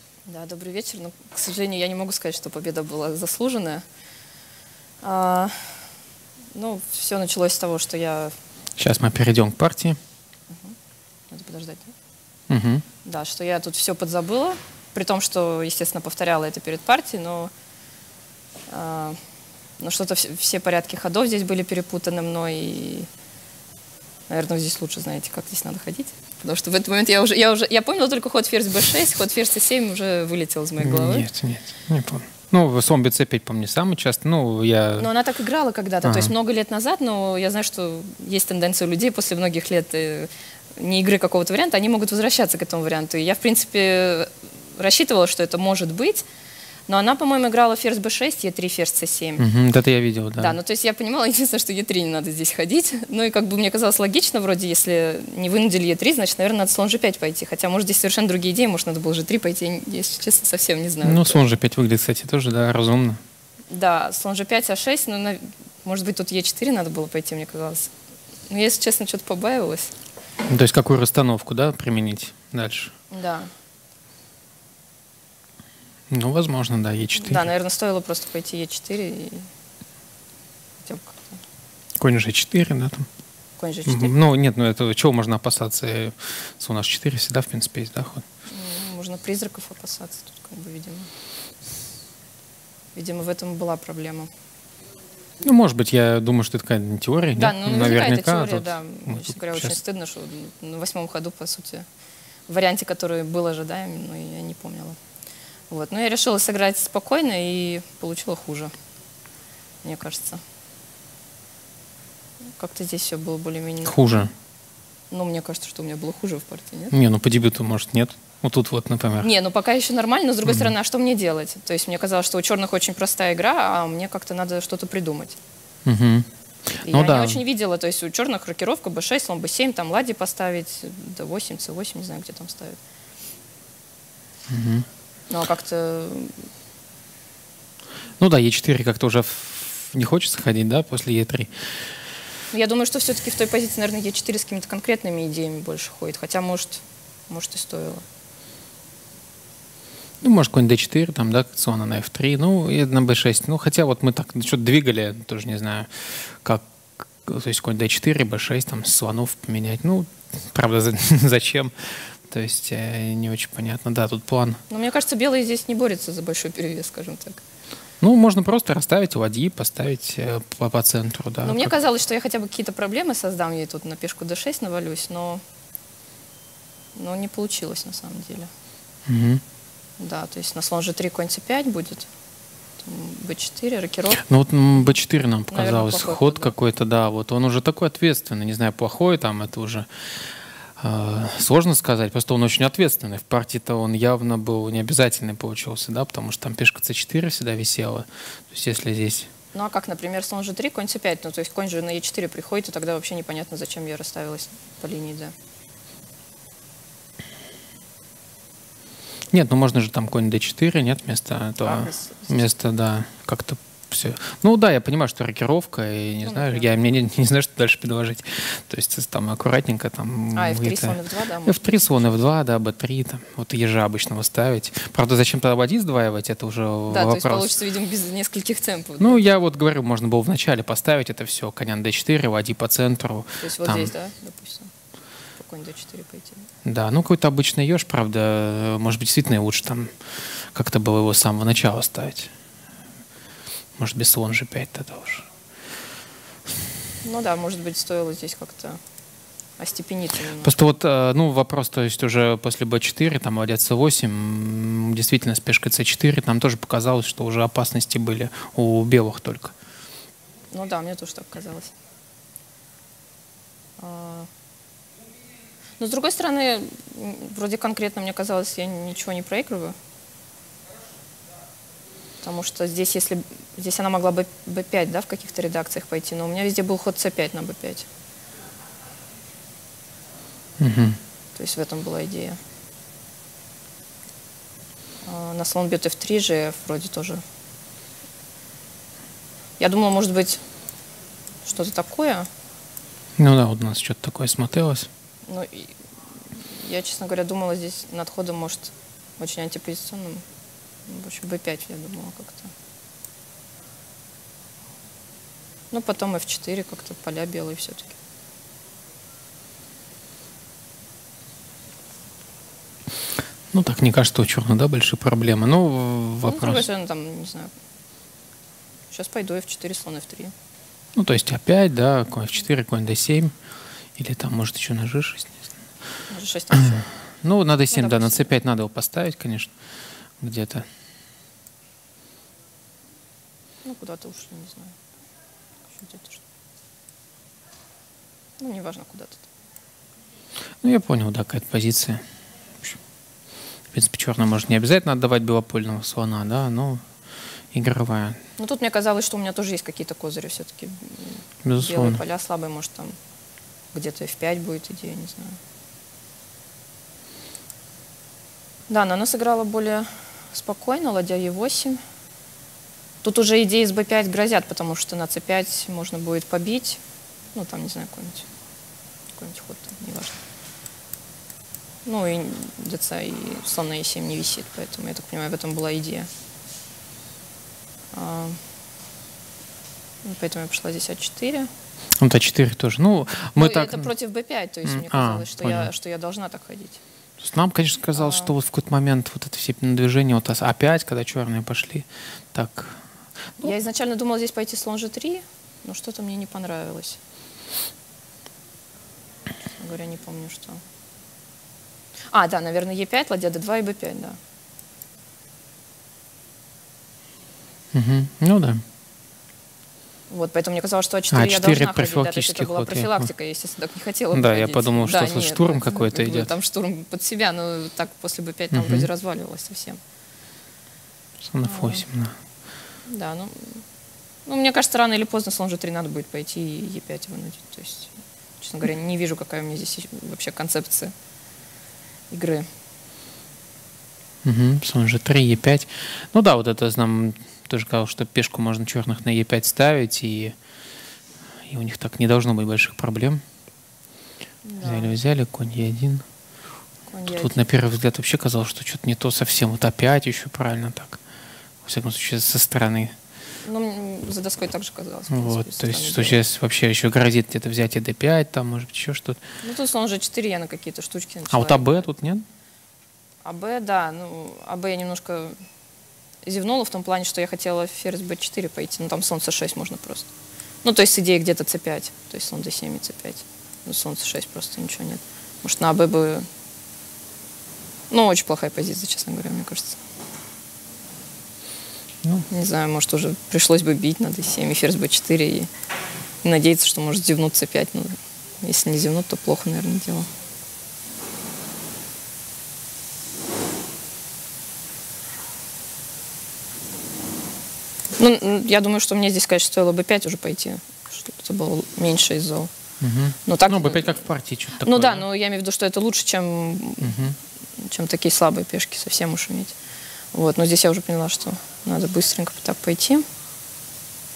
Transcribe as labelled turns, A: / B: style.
A: Да, добрый вечер. Но, к сожалению, я не могу сказать, что победа была заслуженная. А, ну, все началось с того, что я...
B: Сейчас мы перейдем к партии.
A: Угу. Надо подождать,
B: да? Угу.
A: Да, что я тут все подзабыла, при том, что, естественно, повторяла это перед партией, но, а, но что-то все, все порядки ходов здесь были перепутаны мной, и, наверное, здесь лучше знаете, как здесь надо ходить. Потому что в этот момент я уже, я уже, я помнила только ход ферзь b6, ход ферзь c7 уже вылетел из моей головы.
B: Нет, нет, не помню. Ну, слон bc5, помню, самый часто. Ну, я...
A: Но она так играла когда-то, ага. то есть много лет назад, но я знаю, что есть тенденция у людей после многих лет э, не игры какого-то варианта, они могут возвращаться к этому варианту. И я, в принципе, рассчитывала, что это может быть, но она, по-моему, играла ферзь b6, e3, ферзь c7.
B: Угу, это я видел, да.
A: Да, ну то есть я понимала, единственное, что e3 не надо здесь ходить. Ну и как бы мне казалось логично, вроде, если не вынудили e3, значит, наверное, надо слон g5 пойти. Хотя, может, здесь совершенно другие идеи, может, надо было g3 пойти, я, если честно, совсем не знаю.
B: Ну, слон g5 выглядит, кстати, тоже, да, разумно.
A: Да, слон g5, a6, ну, на... может быть, тут e4 надо было пойти, мне казалось. Но, если честно, что-то побаивалась.
B: То есть какую расстановку, да, применить дальше?
A: Да.
B: Ну, возможно, да, Е4.
A: Да, наверное, стоило просто пойти Е4 и...
B: Конь G4, да, там?
A: Конь G4.
B: Ну, нет, ну это чего можно опасаться? У нас 4 всегда, в принципе, есть, да, ход?
A: Ну, можно призраков опасаться тут, как бы, видимо. Видимо, в этом была проблема.
B: Ну, может быть, я думаю, что это какая-то теория.
A: Да,
B: нет?
A: ну, наверняка. Это теория, да. Ну, честно говоря, сейчас... очень стыдно, что на восьмом ходу, по сути, в варианте, который был ожидаем, но я не помнила. Вот. Но я решила сыграть спокойно и получила хуже, мне кажется. Как-то здесь все было более-менее...
B: Хуже?
A: Ну, мне кажется, что у меня было хуже в партии, нет?
B: Не, ну по дебюту, может, нет. Вот тут вот, например.
A: Не, ну пока еще нормально, но с другой mm-hmm. стороны, а что мне делать? То есть мне казалось, что у черных очень простая игра, а мне как-то надо что-то придумать.
B: Mm-hmm.
A: И ну, я да. не очень видела, то есть у черных рокировка b6, слон b7, там ладьи поставить, d8, c8, не знаю, где там ставят.
B: Mm-hmm.
A: Ну, а как-то...
B: Ну да, Е4 как-то уже не хочется ходить, да, после Е3.
A: Я думаю, что все-таки в той позиции, наверное, Е4 с какими-то конкретными идеями больше ходит. Хотя, может, может и стоило.
B: Ну, может, какой-нибудь D4, там, да, слона на F3, ну, и на B6. Ну, хотя вот мы так что-то двигали, тоже не знаю, как, то есть какой-нибудь D4, B6, там, слонов поменять. Ну, правда, зачем? То есть э, не очень понятно. Да, тут план.
A: Но мне кажется, белые здесь не борются за большой перевес, скажем так.
B: Ну, можно просто расставить ладьи, поставить э, по, по центру, да.
A: Но мне казалось, что я хотя бы какие-то проблемы создам, ей тут на пешку d6 навалюсь, но, но не получилось на самом деле.
B: Угу.
A: Да, то есть на слон g3 конь c5 будет, b4, рокировка.
B: Ну вот b4 нам показалось, Наверное, ход какой-то, да, вот он уже такой ответственный, не знаю, плохой там, это уже сложно сказать, просто он очень ответственный. В партии-то он явно был необязательный получился, да, потому что там пешка c4 всегда висела. То есть если здесь...
A: Ну а как, например, слон g3, конь c5, ну то есть конь же на e4 приходит, и тогда вообще непонятно, зачем я расставилась по линии d.
B: Нет, ну можно же там конь d4, нет, вместо этого, а, вместо, да, как-то все. Ну да, я понимаю, что рокировка, и не ну, знаю, да. я мне не, не знаю, что дальше предложить. То есть там аккуратненько там.
A: А, F3 слон F2, да?
B: F3 слон F2, да, B3, там, вот ежа обычного ставить. Правда, зачем тогда ладьи сдваивать, это уже
A: да,
B: вопрос.
A: то есть получится, видимо, без нескольких темпов.
B: Ну, я вот говорю, можно было вначале поставить это все, коня D4, ладьи по центру.
A: То есть вот там. здесь, да, допустим? Конь D4 пойти.
B: Да, ну какой-то обычный еж, правда, может быть, действительно лучше там как-то было его с самого начала ставить. Может, без слон g5 тогда уже.
A: Ну да, может быть, стоило здесь как-то остепениться немного.
B: Просто вот, э, ну, вопрос, то есть уже после b4, там, ладья c8, действительно, с пешкой c4, там тоже показалось, что уже опасности были у белых только.
A: Ну да, мне тоже так казалось. А, но с другой стороны, вроде конкретно мне казалось, я ничего не проигрываю. Потому что здесь, если здесь она могла бы b5, да, в каких-то редакциях пойти, но у меня везде был ход c5 на b5.
B: Угу.
A: То есть в этом была идея. А, на слон бьет f3 же вроде тоже. Я думала, может быть, что-то такое.
B: Ну да, вот у нас что-то такое смотрелось.
A: Ну, Я, честно говоря, думала здесь над ходом, может, очень антипозиционным. В общем, b5 я думала как-то. Ну, потом f4 как-то поля белые все-таки.
B: Ну, так не кажется, у черных, да, большие проблемы. Ну, вопрос... Ну, с другой
A: стороны, там, не знаю, сейчас пойду f4, слон f3.
B: Ну, то есть опять, да, конь f4, конь d7, или там, может, еще на g6, не
A: знаю. g6 там еще.
B: Ну, на d7, ну, да, на c5 надо его поставить, конечно, где-то.
A: Ну, куда-то ушли, не знаю. Где-то что. Ну, неважно, куда-то.
B: Ну, я понял, да, какая-то позиция. В принципе, черная может не обязательно отдавать белопольного слона, да, но игровая.
A: Ну, тут мне казалось, что у меня тоже есть какие-то козыри все-таки.
B: Безусловно.
A: Белые поля слабые, может, там где-то f5 будет идея, не знаю. Да, но она сыграла более спокойно, ладья e8. Тут уже идеи с b5 грозят, потому что на c5 можно будет побить. Ну, там, не знаю, какой-нибудь какой ход, там, неважно. Ну, и ДЦ, и слон на e7 не висит, поэтому, я так понимаю, в этом была идея. А, ну, поэтому я пошла здесь А4.
B: Вот А4 тоже. Ну, мы
A: ну,
B: так...
A: Это против Б5, то есть mm. мне а, казалось, а, что, я, что я должна так ходить.
B: То есть нам, конечно, казалось, что вот в какой-то момент вот это все движения, вот А5, когда черные пошли, так...
A: Ну... Я изначально думала здесь пойти слон G3, но что-то мне не понравилось. Честно говоря, не помню, что. А, да, наверное, Е5, ладья d2 и b5, да.
B: Угу. Ну да.
A: Вот, поэтому мне казалось, что А4, а, я должна ходить. Да, то есть это была профилактика, я, естественно, так не хотела
B: Да,
A: ходить.
B: я подумал, что да, штурм какой-то идет.
A: Там штурм под себя, но так после b5 там угу. вроде разваливалось совсем.
B: Слон f8, а, да.
A: Да, ну, ну, мне кажется, рано или поздно слон g3 надо будет пойти и e5 вынудить. То есть, честно говоря, не вижу, какая у меня здесь вообще концепция игры.
B: Угу, слон g3, e5. Ну да, вот это нам тоже сказал, что пешку можно черных на e5 ставить, и, и у них так не должно быть больших проблем. Да. Взяли, взяли, конь e1. Конь Тут e1. вот на первый взгляд вообще казалось, что что-то не то совсем. Вот опять еще правильно так. Во всяком случае, со стороны.
A: Ну, за доской также казалось.
B: Вот, принципе, то есть, что сейчас вообще еще грозит где-то взять и d5, там, может быть, еще что-то.
A: Ну, тут он уже 4 я на какие-то штучки
B: начала. А вот АБ тут нет?
A: АБ, да, ну, АБ я немножко зевнула в том плане, что я хотела ферзь b4 пойти, ну там слон c6 можно просто. Ну, то есть с идеей где-то c5, то есть слон d7 и c5. Ну, слон c6 просто ничего нет. Может, на АБ бы... Ну, очень плохая позиция, честно говоря, мне кажется. Ну. Не знаю, может, уже пришлось бы бить на d7 и ферзь b4 и, и надеяться, что может зевнуть c5. Ну, если не зевнуть, то плохо, наверное, дело. Ну, я думаю, что мне здесь, конечно, стоило бы 5 уже пойти, чтобы это было меньше из зол.
B: Угу. Но так, ну, b5 как в партии что-то такое.
A: Ну да, но я имею в виду, что это лучше, чем, угу. чем такие слабые пешки, совсем уж иметь. Вот, но здесь я уже поняла, что надо быстренько так пойти.